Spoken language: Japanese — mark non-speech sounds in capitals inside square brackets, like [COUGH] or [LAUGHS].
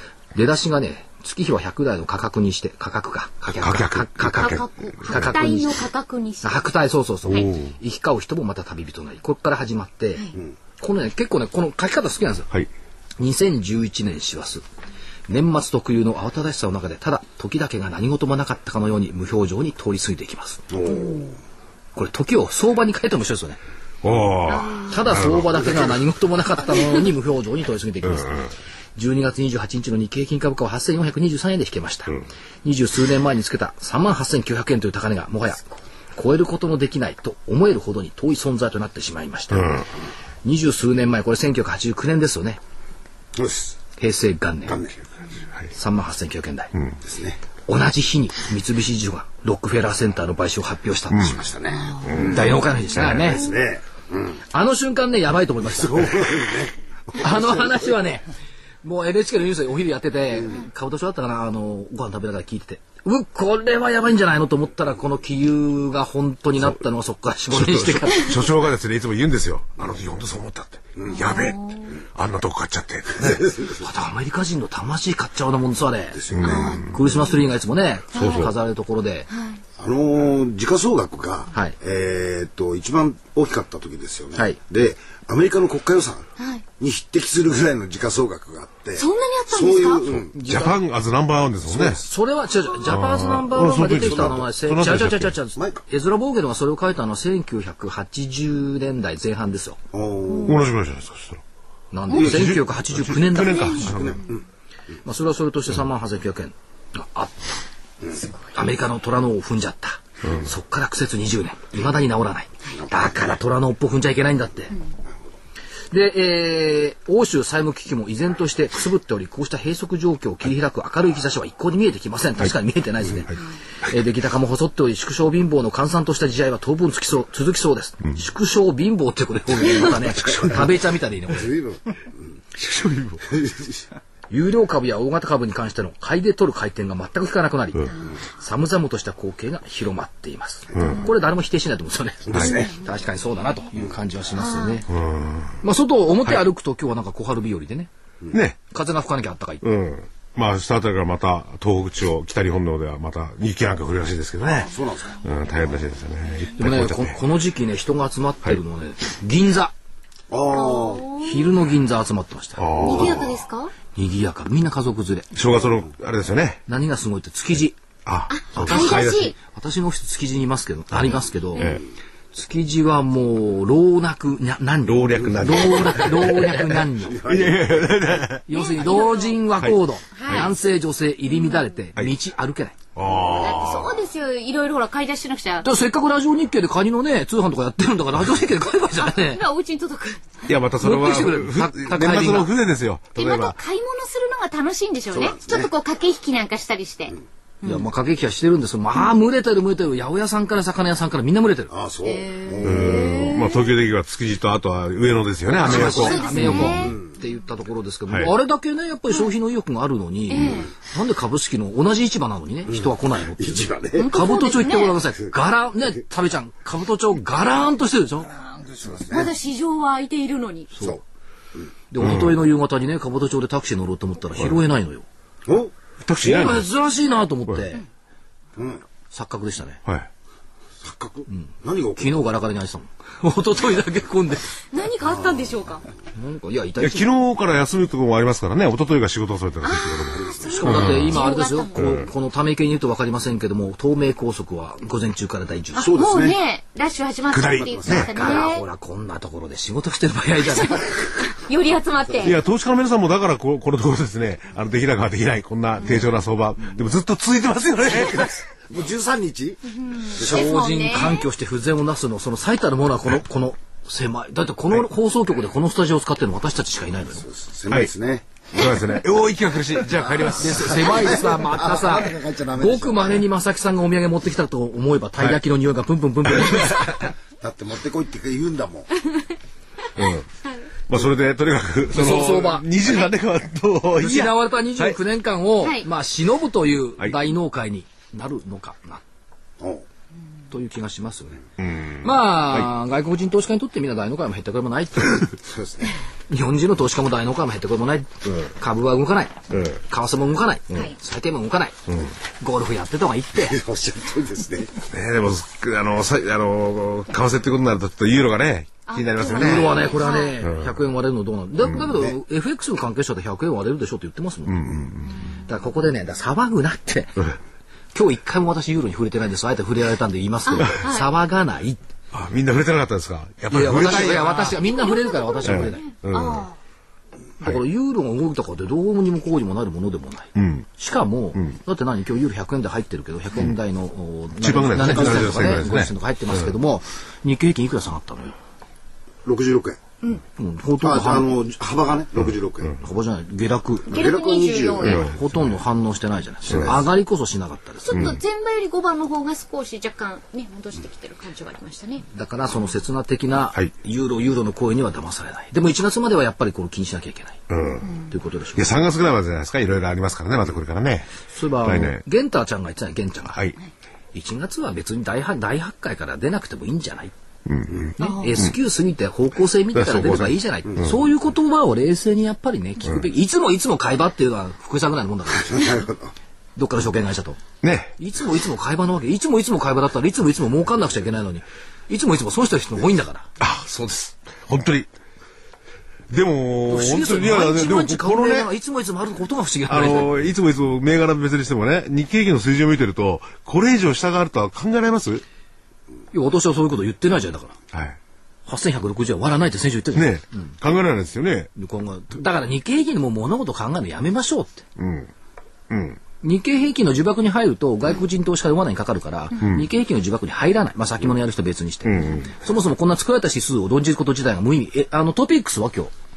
出だしがね月日は100台の価格にして価格か価格か価価格価格か格価価格体にしのて価格にして白帯そうそうそう行き交う人もまた旅人なりここから始まって、このね結構ねこの書き方好きなんですよ、はい。 2011年師走年末特有の慌ただしさの中でただ時だけが何事もなかったかのように無表情に通り過ぎていきますこれ時を相場に変えても一緒ですよねおーただ相場だけが何事もなかったのように無表情に通り過ぎていきます。12月28日の日経金株価は8423円で引けました。二十数年前につけた3万8900円という高値がもはや超えることのできないと思えるほどに遠い存在となってしまいました。二十数年前、これ1989年ですよね。そうです。平成元年。関連3万8900円台。ですね。同じ日に三菱地所がロックフェラーセンターの賠償を発表したんですよましたね。第4回の日でしたね。ね。あの瞬間ね、やばいと思いました。あの話はね、もう NHK のニュースでお昼やってて、株としだったかな、あの、ご飯食べながら聞いてて。うん、これはやばいんじゃないのと思ったら、この気流が本当になったのはそこからちょ4、5っと年してから。所長がですね、いつも言うんですよ。あの時本当そう思ったって。やべえって。あんなとこ買っちゃって。ねまたアメリカ人の魂買っちゃうなもんですわね。クリスマスツリーがいつもね、飾られるところで。あのー時価総額が、はいえーっと一番大きかった時ですよね、はいでアメリカの国家予算はいに匹敵するぐらいの時価総額があってそんなにあったんですかそういう、うん、ジャパンアズナンバーワンですもんね。それは、違う違う、ジャパンズナンバーワンが出てきたのは、あ違そうう違うそうそう違う違う前か違う。エズラ・ボーゲルがそれを書いたのは1980年代前半ですよ。おー同じぐらいじゃないですか、そしたなら。んで、1989年だ9年か、8年。まあ、それはそれとして3万8900円があった、アメリカの虎の尾を踏んじゃった、そっから苦節20年いまだに治らないだから虎の尾っぽ踏んじゃいけないんだって、で、えー欧州債務危機も依然としてくすぶっておりこうした閉塞状況を切り開く明るい兆しは一向に見えてきません確かに見えてないですね、えー出来高も細っており縮小貧乏の閑散とした時代は当分つきそう続きそうです、縮小貧乏ってこれ表現また [LAUGHS] ね食べちゃみたいでいいねこれ随分有料株や大型株に関しての買いで取る回転が全く効かなくなり、寒々とした光景が広まっています、これ誰も否定しないと思うんですよね確かにそうだなという感じはしますよね、まあ、外を表歩くと今日はなんか小春日和でねね。風が吹かなきゃあったかい、うん。まあ、明日あたりからまた、東北地方、北日本の方ではまた、雪なんか降るらしいですけどね。そうなんですかうん、大変らしいですよね。いっでぱもい凍ねっちゃっこて。この時期ね人が集まってるのね、銀座ああ昼の銀座集まってましたよ賑やかですか賑やかみんな家族連れ正月の、あれですよね。何がすごいって築地、あ、買い出し。私のオフィス築地にいますけど、ありますけど、築地はもう、老若、な、何人老若男女老若、老若何人。要するに、老人和高度、男性女性入り乱れて、道歩けない。そうですよ。いろいろほら買い出ししなくちゃだか。らせっかくラジオ日経でカニのね、通販とかやってるんだから、ラジオ日経で買えばいいじゃんね。今お家に届く。いや、またそれ持っは、てきてくれるふ宅配年末便がの船ですよ。例で、えまたば。買い物するのが楽しいんでしょうね。そうなんですちねょっとこう駆け引きなんかしたりして。いや、まあ、駆け引きはしてるんですよ。まあ、群れてる群れてる。八百屋さんから魚屋さんからみんな群れてる。ああ、そう。まあ、東京で言えば築地と、あとは上野ですよね、アメ横。そうです雨ね横って言ったところですけど、はいあれだけね、やっぱり消費の意欲があるのに、なんで株式の同じ市場なのにね、人は来ないのっていう。一番ね。兜町行ってごらんなさい。ガラン、ね、食べちゃん、兜町ガラーンとしてるでしょまだ市場は空いているのに。そで、おとといの夕方にね、兜町でタクシー乗ろうと思ったら拾えないのよ。う。おタクシーいないのお珍しいなと思って、うん。錯覚でしたね。はい。錯覚何が起き昨日ガラガラに開いてたもん。 [LAUGHS] おとといだけ混んで。何かあったんでしょうか。なんか、いや、痛いやい。昨日から休むところもありますからね、一昨日が仕事をされてたんですけども。しかもだって今あれですよ、うんこのこのため池に言うと分かりませんけども、東名高速は午前中から大渋滞。そうですねもうね、ラッシュ始まったって言ってましただからねほ。ら、こんなところで仕事してる場合じゃない。より集まって。いや、投資家の皆さんもだからこ、このところですね、あの、できなくはできない、こんな低調な相場。でもずっと続いてますよね。もう13日です法もん人ね。環境して不全をなすの、その最たるものはこの、この狭い。だってこの放送局でこのスタジオを使ってるの私たちしかいないのよ。狭いですね。 [LAUGHS] そうですね。おー、息が苦しい。じゃあ帰ります。狭いさ、またさあ帰っちゃダ、メでしょごくまれに正木さんがお土産持ってきたと思えば、たい焼きの匂いがプンプンプンプン。だって持ってこいって言うんだもん。まあ、それで、とにかく、そそう相場の、27年間はどう、い失や、われた29年間をはい、まあ、忍ぶというはい大納会になるのかな、おうという気がしますよね。まあ、外国人投資家にとってみんな大納会も減ってこれもないっていう。そうですね。日本人の投資家も大納会も減ってこれもない、株は動かない、ん為替も動かない、最低も動かない、ゴルフやってた方がいいっておっしゃる通りです [LAUGHS] ね。ね、でも、あの、さいあの、為替ってことになると、ちょっとユーロがね、気になりますよね。ユーロはねこれはね、100円割れるのどうなのだだけど、FX の関係者で100円割れるでしょって言ってますもん,、だからここでねだから騒ぐなって今日一回も私ユーロに触れてないんですあえて触れられたんで言いますけど、騒がないいあ、みんな触れてなかったですかやっぱりや触れた私いいやよ。私がみんな触れるから私は触れない、あだからユーロが動いたからでどうにもこうにもなるものでもない、しかも、だって何今日ユーロ100円台入ってるけど100円台の、お中盤ぐらいで70すね銭とかね70銭ぐらいですね50銭とか入ってますけども、日経平均いくら下がったのよ、 66円。うん、ほとんどあ、じゃああ反応の、幅がね、66円。幅じゃない下落あ。ゲルク24 24円。ほとんど反応してないじゃないですか。上がりこそしなかったです。ちょっと前場より5番の方が少し若干ね戻してきてる感じがありましたね。だからその刹那的なはいユーロ、ユーロの行為には騙されない。でも1月まではやっぱりこれ気にしなきゃいけない。うん。ということでしょいうや、。3月ぐらいまでじゃないですか。いろいろありますからね、またこれからね。そういえば、あ来の年ゲンターちゃんが言ってたね、ゲンちゃんが。はい。 1月は別に大発大発会から出なくてもいいんじゃない、ね、S q 過ぎて方向性見てから出ればいいじゃない、そういう言葉を冷静にやっぱりね聞くべき、いつもいつも会話っていうのは福井さんぐらいのもんだから [LAUGHS] なるほど。どっかの証券会社とね。いつもいつも会話なわけいつもいつも会話だったらいつもいつも儲かんなくちゃいけないのにいつもいつもそうしてる人も多いんだからあ、そうです。本当に。でも、不思議本ですよ当に、いや、毎で日も、毎日こ株の銘柄がね、いつもいつもあることが不思議なあんだよの、いつもいつも銘柄別にしてもね、日経平均の数字を見てると、これ以上下があるとは考えられますいや私はそういうこと言ってないじゃんだからはい。 8160は割らないって先週言ってたじゃんね、考えられないですよね。今後だから日経平均でもう物事考えるのやめましょうってうん。うん。日経平均の呪縛に入ると外国人投資家の罠にかかるから、日経平均の呪縛に入らない、まあ、先物やる人別にして、そもそもこんな作られた指数を論じること自体が無意味えあのトピックスは今日